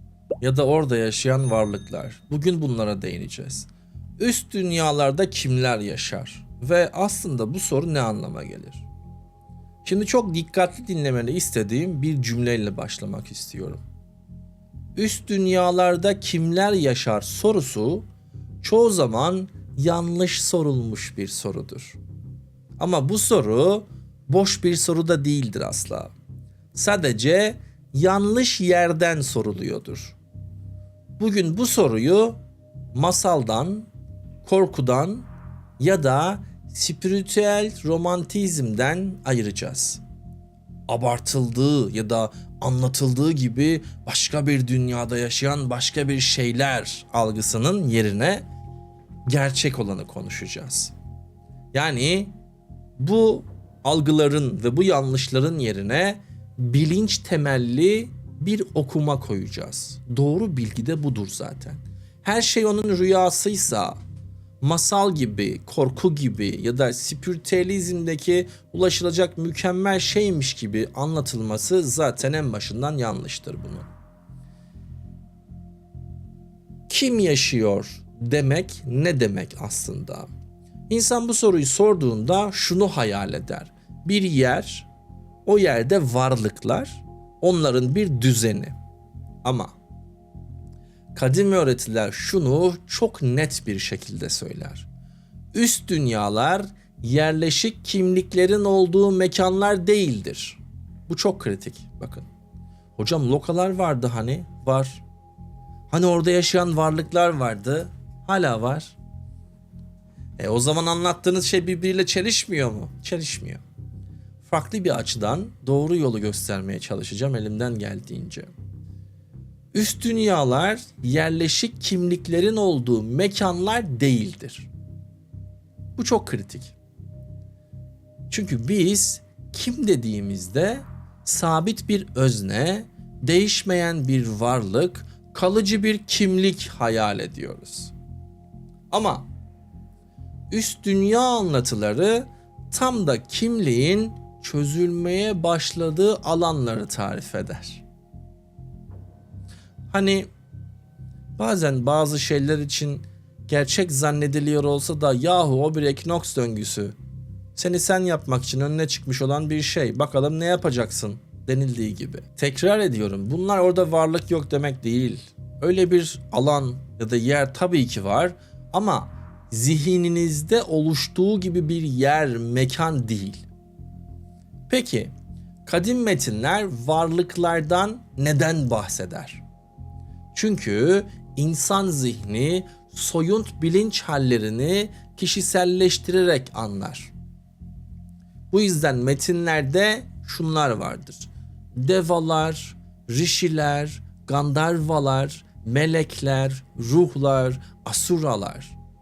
ya da orada yaşayan varlıklar. Bugün bunlara değineceğiz. Üst dünyalarda kimler yaşar? Ve aslında bu soru ne anlama gelir? Şimdi çok dikkatli dinlemeni istediğim bir cümleyle başlamak istiyorum. Üst dünyalarda kimler yaşar sorusu çoğu zaman yanlış sorulmuş bir sorudur. Ama bu soru boş bir soru da değildir asla. Sadece yanlış yerden soruluyordur. Bugün bu soruyu masaldan, korkudan ya da spiritüel romantizmden ayıracağız. Abartıldığı ya da anlatıldığı gibi başka bir dünyada yaşayan başka bir şeyler algısının yerine gerçek olanı konuşacağız. Yani bu algıların ve bu yanlışların yerine bilinç temelli bir okuma koyacağız. Doğru bilgi de budur zaten. Her şey onun rüyasıysa, masal gibi, korku gibi ya da spiritüalizmdeki ulaşılacak mükemmel şeymiş gibi anlatılması zaten en başından yanlıştır bunun. Kim yaşıyor demek ne demek aslında? İnsan bu soruyu sorduğunda şunu hayal eder. Bir yer, o yerde varlıklar, onların bir düzeni. Ama kadim öğretiler şunu çok net bir şekilde söyler. Üst dünyalar yerleşik kimliklerin olduğu mekanlar değildir. Bu çok kritik bakın. Hocam lokalar vardı hani var. Hani orada yaşayan varlıklar vardı. Hala var. E o zaman anlattığınız şey birbiriyle çelişmiyor mu? Çelişmiyor. Farklı bir açıdan doğru yolu göstermeye çalışacağım elimden geldiğince. Üst dünyalar yerleşik kimliklerin olduğu mekanlar değildir. Bu çok kritik. Çünkü biz kim dediğimizde sabit bir özne, değişmeyen bir varlık, kalıcı bir kimlik hayal ediyoruz. Ama üst dünya anlatıları tam da kimliğin çözülmeye başladığı alanları tarif eder. Hani bazen bazı şeyler için gerçek zannediliyor olsa da yahu o bir ekinoks döngüsü. Seni sen yapmak için önüne çıkmış olan bir şey. Bakalım ne yapacaksın denildiği gibi. Tekrar ediyorum bunlar orada varlık yok demek değil. Öyle bir alan ya da yer tabii ki var ama zihninizde oluştuğu gibi bir yer, mekan değil. Peki, kadim metinler varlıklardan neden bahseder? Çünkü insan zihni soyut bilinç hallerini kişiselleştirerek anlar. Bu yüzden metinlerde şunlar vardır. Devalar, rişiler, gandarvalar, melekler, ruhlar, asuralar.